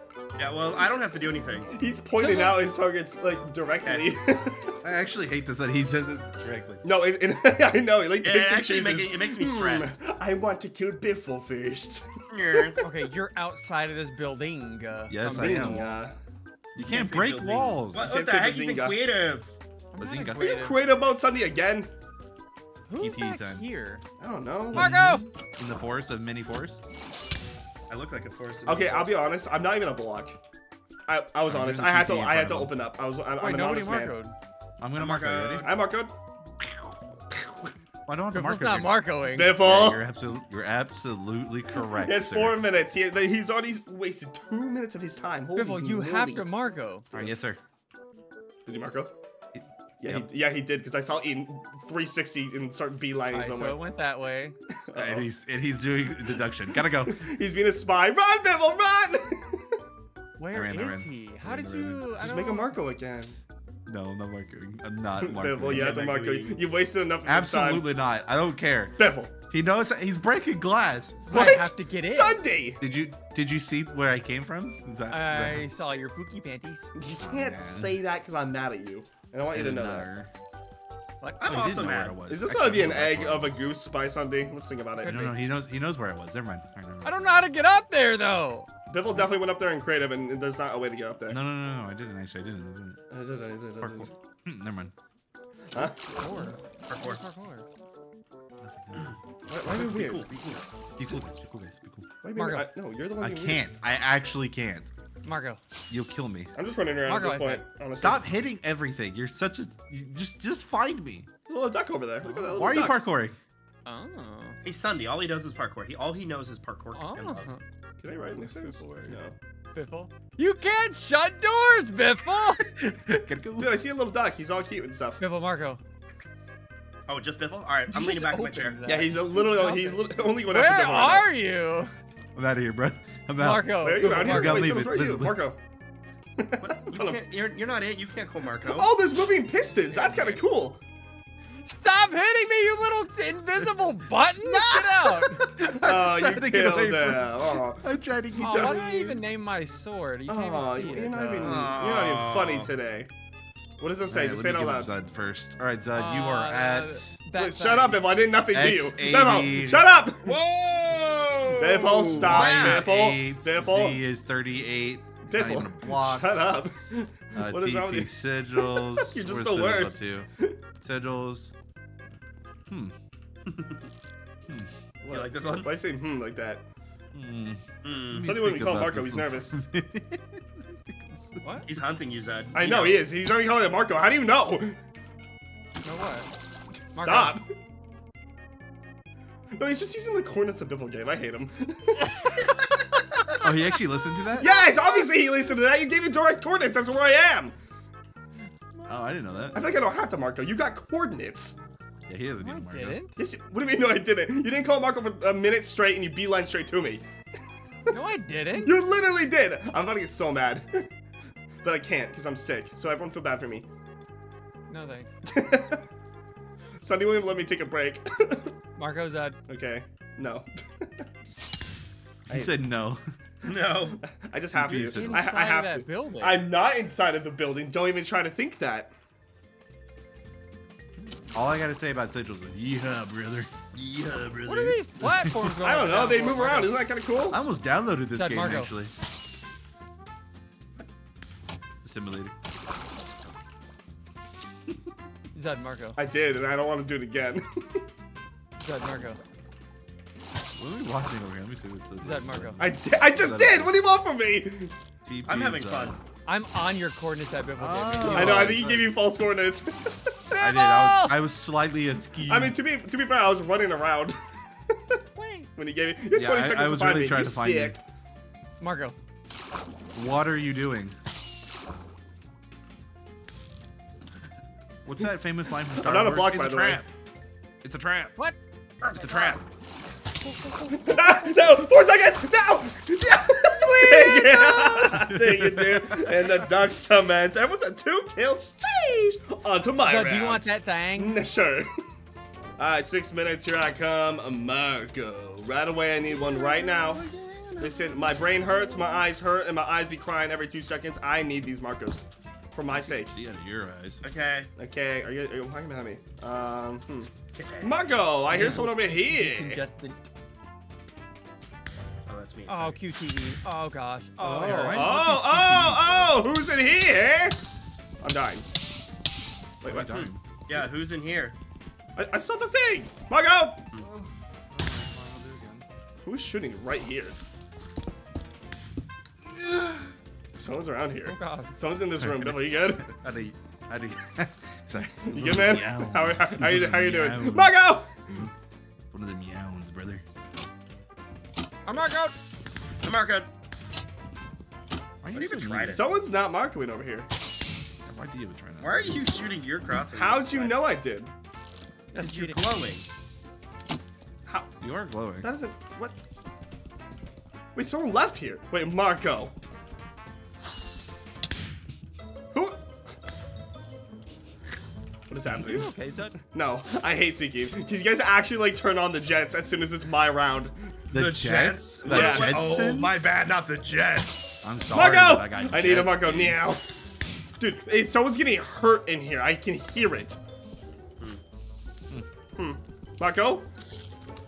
Yeah, well, I don't have to do anything. He's pointing out his targets like directly. I actually hate this that he says it directly. no, it, it, I know. He like Yeah, picks it actually make it- it makes me stressed. I want to kill Biffle first. Okay, you're outside of this building. Uh, Yes, I am. Uh, You can't say break walls. What, what the heck? He's Bazinga. inquisitive. I'm Bazinga. are you creative. creative about Sundee again? Who's PT back time. here? I don't know. Marco! In the forest of many forests. I look like a forest. Okay, I'll be honest. I'm not even a block. I, I was I'm honest. I had to I had to open up. I was I'm, I'm Wait, an nobody honest man. Marcoed. I'm gonna mark it. Ready? I'm Marco. Well, I don't have mark Biffle's it. not Marcoing. Yeah, you're absolutely you're absolutely correct. He has sir. four minutes. He, he's already wasted two minutes of his time. Holy Biffle, you have to Marco. All right, yes, sir. Did you Marco? Yeah, Yep. he, yeah, he did because I saw Eden 360 and start beelining Alright, so somewhere. it went that way. And Uh-oh. he's and he's doing deduction. Gotta go. He's being a spy. Run, Bibble, run! Where ran, is he? How ran, did you? I Just don't... make a Marco again. No, I'm not marking. I'm not marking. Bibble, you have to Yeah, Marco. Marco. You wasted enough of this time. Absolutely not. I don't care. Bevel. He knows he's breaking glass. What? I have to get in. Sundee! Did you did you see where I came from? Is that, I saw your pookie panties. You can't oh, man. say that because I'm mad at you. And I want you to know that. What? I'm Oh, also where mad. Was. Is this gonna be an egg of a goose by Sundee? Let's think about it. No, no, he knows. He knows where I was. Never mind. All right, never mind. I don't know how to get up there though. Bibble definitely went up there in creative, and and there's not a way to get up there. No, no, no, no. I didn't actually. I didn't. I didn't. Parkour. Hmm, never mind. Huh? Parkour. Parkour. Parkour. Why, why are you Be weird? cool. Be cool. Be cool, guys. Be cool, guys. Be cool. Why are you Marco. I, no, you're the one. I can't. Weird. I actually can't. Marco. You'll kill me. I'm just running around Marco, at this point. Honestly. Stop hitting everything. You're such a. You just just find me. There's a little duck over there. Look at that little Why are you duck. parkouring? Oh. He's Sundee. All he does is parkour. He all he knows is parkour and oh. love. Oh. Can I write this? No. Biffle. You can't shut doors, Biffle. Gotta go. Dude, I see a little duck. He's all cute and stuff. Biffle, Marco. Oh, just Biffle? All right, I'm leaning back in my chair. that. Yeah, he's a little. Stop He's li- only going after Where Bibble right are you? I'm out of here, bro. I'm out. Marco. Where are you out here? You Wait, leave it. right you. Marco. You Hold on. can't, you're, you're not it. You can't call Marco. Oh, there's moving pistons. That's kind of cool. Stop hitting me, you little invisible button! Get out! Oh, you to get away killed from. Oh. I'm trying to keep Oh, that why did I you. even name my sword? You can't Oh, even see you're it. not even. You're Oh. not even funny oh. today. What does it say? Alright, Just say it out loud. Zud first. All right, Zud, you are Uh, at. Wait, shut up if I did nothing to you. X80. Shut up. Whoa! Biffle, stop. Y is Biffle, Biffle. Z is 38. It's not even a Biffle, block. shut up. Uh, what is wrong with TP you? sigils. You're just Where's the worst. Sigils. Hmm. What? like this one? Why you say hmm like that? Hmm. Hmm. Somebody when we call Marco, he's nervous. What? He's hunting you, Zed. I know he is. He's already calling it Marco. How do you know? No what? Marco. Stop. No, he's just using the coordinates of Biffle game. I hate him. oh, he actually listened to that? yes, obviously he listened to that. You gave me direct coordinates. That's where I am. Oh, I didn't know that. I that. feel like I don't have to, Marco. You got coordinates. Yeah, he doesn't No, I even Marco. didn't. Yes, you- what do you mean? No, I didn't. You didn't call Marco for a minute straight, and you beeline straight to me. No, I didn't. You literally did. I'm about to get so mad, but I can't because I'm sick. So everyone feel bad for me. No thanks. Sundee won't let me take a break. Marco's Zed. okay, no. He said no. No. I just have to. You said- I, I have that to. building. I'm not inside of the building. Don't even try to think that. All I gotta say about sigils is, yeah, brother. Yeah, brother. What are these platforms going I don't know. and They move around. Marco? Isn't that kind of cool? I almost downloaded this Zed, game Marco. actually. The simulator. Zed Marco. I did, and I don't want to do it again. Zed Marco. What are we watching over here? Let me see what's Zed Marco. I, di- I just did. What do you want from me? TP I'm having Zud. fun. I'm on your coordinates that Biffle. Oh. I know. I think he gave you false coordinates. I did. I was, I was slightly askew. I mean, to be to be fair, I was running around when he gave me. You had Yeah, 20 I- seconds I to was find really me. trying you to find you. sick. Marco. what are you doing? What's that famous line from Star not a Wars? block, it's by a the way. trap. It's a trap. What? It's a trap. Ah, no, four seconds. No. Yeah. Dang it. Dang it, dude. And the ducks commence. Everyone's at two kills. Sheesh. On to my Zed, round. do you want that thing? Sure. Alright, six minutes, here I come, Marco. Right away, I need one right now. Listen, my brain hurts, my eyes hurt, and my eyes be crying every two seconds. I need these Marcos. For my sake. See out of your eyes. Okay. Okay, are you, are you talking about me? Um, hmm. okay. Marco, I hear someone over here. Congested. Oh, that's me. Oh, Sorry. QTE. Oh, gosh. Oh, Oh, you're oh, oh, oh, who's in here? I'm dying. Wait, what? Darn. Yeah, who's in here? I, I saw the thing! Marco! Who's shooting right here? Someone's around here. Oh, God. Someone's in this room. Devil, you good? How do you, how do you, sorry. You good, man? Meows. How, how, how, you, how you doing? Meows. Marco! One of the meows, brother. I'm Marco. Hey, Marco. Why Don't even try to- Someone's not Marcoing over here. Why do you even try that? Why are you shooting your crosshair? How'd you know I did? Because you're glowing. How? You are glowing. That doesn't. What? Wait, someone left here. Wait, Marco. What is You okay, son? No, I hate Seeking. Because you guys actually like turn on the jets as soon as it's my round. The, Jets? The Yeah. Jetsons? Oh, my bad, not the Jets. I'm sorry. Marco! but I, got I need a Jets, Marco dude. now. Dude, hey, someone's getting hurt in here. I can hear it. Hmm. Marco?